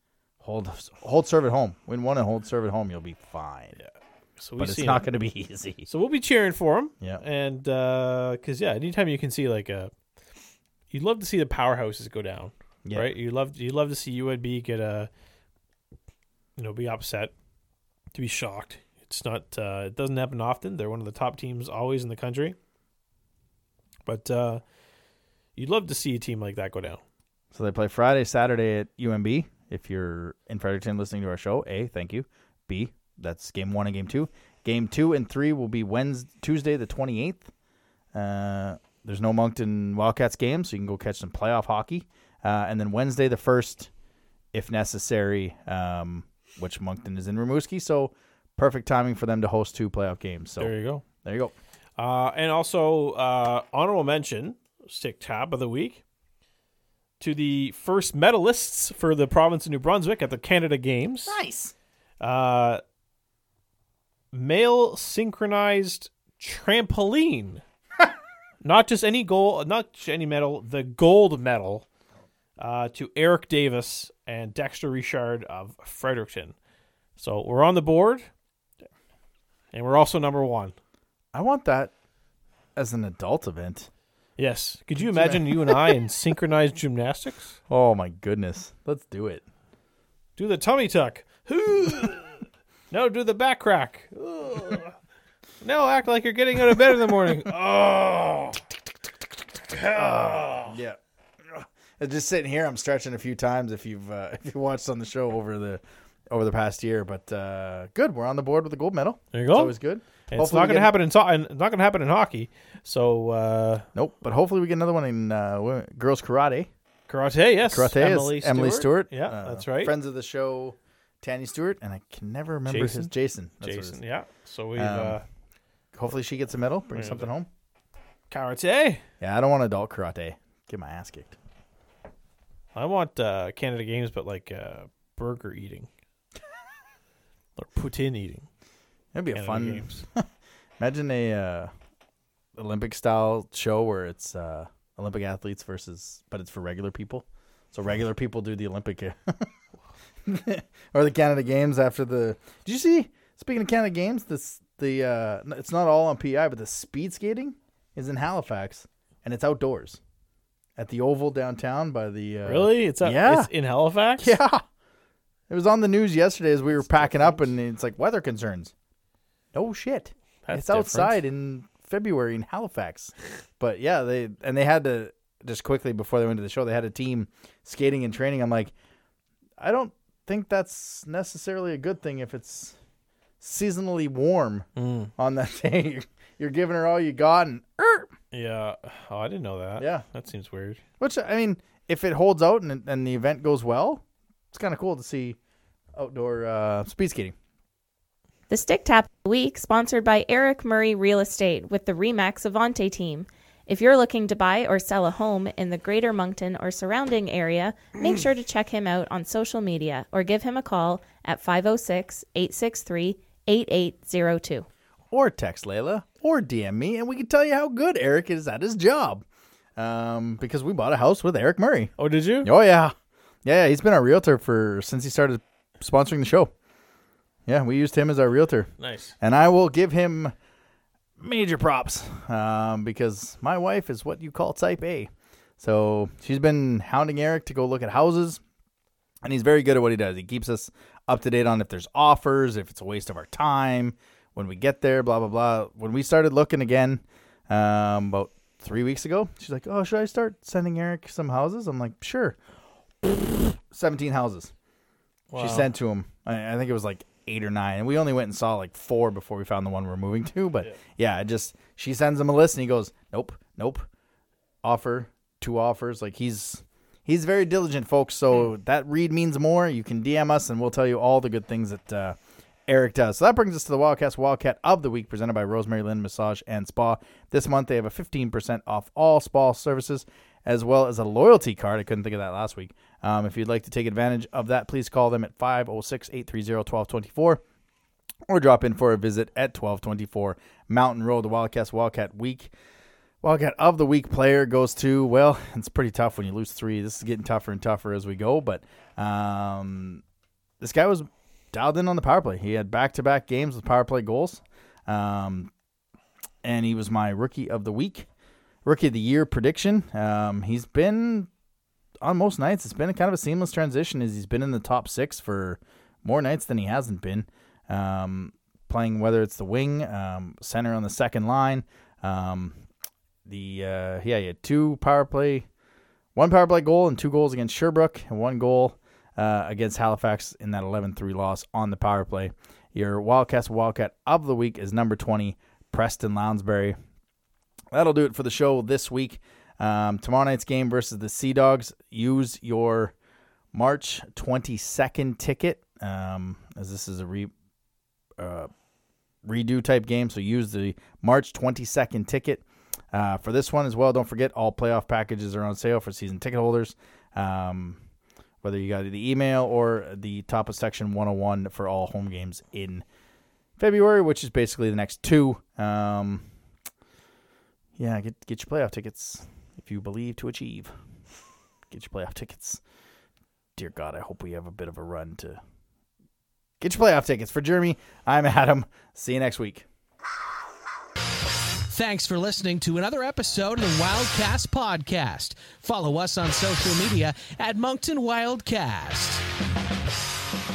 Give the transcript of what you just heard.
hold hold serve at home. Win one and hold serve at home. You'll be fine. So we've but it's not going to be easy. So we'll be cheering for him. Yeah. And because yeah, anytime you can see like a, you'd love to see the powerhouses go down, Yeah. right? You love you love to see UNB get a, you know, be upset, to be shocked. It's not. Uh, it doesn't happen often. They're one of the top teams always in the country. But uh, you'd love to see a team like that go down. So they play Friday, Saturday at UNB. If you're in Fredericton listening to our show, A, thank you. B, that's game one and game two. Game two and three will be Wednesday, Tuesday the 28th. Uh, there's no Moncton Wildcats game, so you can go catch some playoff hockey. Uh, and then Wednesday the 1st, if necessary, um, which Moncton is in Rimouski. So perfect timing for them to host two playoff games. So there you go. there you go. Uh, and also, uh, honorable mention, stick tab of the week, to the first medalists for the province of New Brunswick at the Canada Games. Nice. Uh, male synchronized trampoline. not just any gold, not just any medal, the gold medal uh, to Eric Davis and Dexter Richard of Fredericton. So we're on the board, and we're also number one. I want that as an adult event. Yes. Could you imagine you and I in synchronized gymnastics? Oh my goodness. Let's do it. Do the tummy tuck. no, do the back crack. no, act like you're getting out of bed in the morning. Oh. Yeah. Uh, Just sitting here, I'm stretching a few times. If you've uh, if you watched on the show over the over the past year, but uh, good, we're on the board with the gold medal. There you It's go. always good. It's not going to happen in so- it's not going to happen in hockey. So uh, Nope, but hopefully we get another one in uh, wo- girls karate. karate, yes, Karate Emily is Emily Stewart. Yeah, uh, that's right. Friends of the show, Tanya Stewart, and I can never remember Jason? his Jason. That's Jason, yeah. So we've Um, uh, Hopefully she gets a medal, brings Yeah, something home. karate. Yeah, I don't want adult karate. Get my ass kicked. I want uh, Canada Games, but like uh, burger eating or poutine eating. It'd be a fun. Games. Imagine a uh, Olympic style show where it's uh, Olympic athletes versus, but it's for regular people. So regular people do the Olympic or the Canada Games after the. Did you see? Speaking of Canada Games, this the uh, it's not all on PI, but the speed skating is in Halifax and it's outdoors at the Oval downtown by the. Uh, Really? It's yeah. It's in Halifax. Yeah. It was on the news yesterday as we were packing up, and it's like weather concerns. No shit. That's it's different. outside in February in Halifax. But yeah, they and they had to just quickly before they went to the show, they had a team skating and training. I'm like, I don't think that's necessarily a good thing if it's seasonally warm Mm. on that day. You're, giving her all you got, and Yeah. Oh, I didn't know that. Yeah. That seems weird. which I mean, if it holds out and and the event goes well, it's kind of cool to see outdoor uh, speed skating. The Stick Tap of the Week, sponsored by Eric Murray Real Estate with the Remax Avante team. If you're looking to buy or sell a home in the greater Moncton or surrounding area, make sure to check him out on social media or give him a call at 506 863 8802. or text Layla or DM me, and we can tell you how good Eric is at his job. Um, because we bought a house with Eric Murray. Oh, did you? Oh yeah, yeah. He's been our realtor for since he started sponsoring the show. Yeah, we used him as our realtor, Nice. and I will give him major props um, because my wife is what you call type A. So she's been hounding Eric to go look at houses, and he's very good at what he does. He keeps us up to date on if there's offers, if it's a waste of our time when we get there, blah blah blah. When we started looking again um, about three weeks ago, she's like, "Oh, should I start sending Eric some houses?" I'm like, "Sure." Seventeen houses she sent to him. I, I think it was like eight or nine, and we only went and saw like four before we found the one we're moving to. But yeah, it just she sends him a list, and he goes, "Nope, nope." Offer two offers. Like he's he's very diligent, folks. So that read means more. You can DM us, and we'll tell you all the good things that uh, Eric does. So that brings us to the Wildcast Wildcat of the Week, presented by Rosemary Lynn Massage and Spa. This month they have a fifteen percent off all spa services, as well as a loyalty card. I couldn't think of that last week. Um, if you'd like to take advantage of that, please call them at 506 830 1224 or drop in for a visit at 1224 Mountain Road. The Wildcats Wildcat Week. Wildcat of the Week player goes to, well, it's pretty tough when you lose three. This is getting tougher and tougher as we go, but um, this guy was dialed in on the power play. He had back to back games with power play goals. Um, and he was my rookie of the week, rookie of the year prediction. Um, he's been on most nights. It's been kind of a seamless transition as he's been in the top six for more nights than he hasn't been. Um, playing whether it's the wing, um, center on the second line. Um, the uh, yeah, he had two power play, one power play goal and two goals against Sherbrooke and one goal uh, against Halifax in that 11-3 loss on the power play. Your Wildcats Wildcat of the week is number 20, Preston Lounsbury. That'll do it for the show this week. Um, tomorrow night's game versus the Sea Dogs. Use your March 22nd ticket, um, as this is a re, uh, redo type game. So use the March 22nd ticket uh, for this one as well. Don't forget, all playoff packages are on sale for season ticket holders. Um, whether you got the email or the top of section 101 for all home games in February, which is basically the next two. Um, yeah, get get your playoff tickets if you believe to achieve. Get your playoff tickets. Dear God, I hope we have a bit of a run to get your playoff tickets. For Jeremy, I'm Adam. See you next week. Thanks for listening to another episode of the Wildcast Podcast. Follow us on social media at Moncton Wildcast.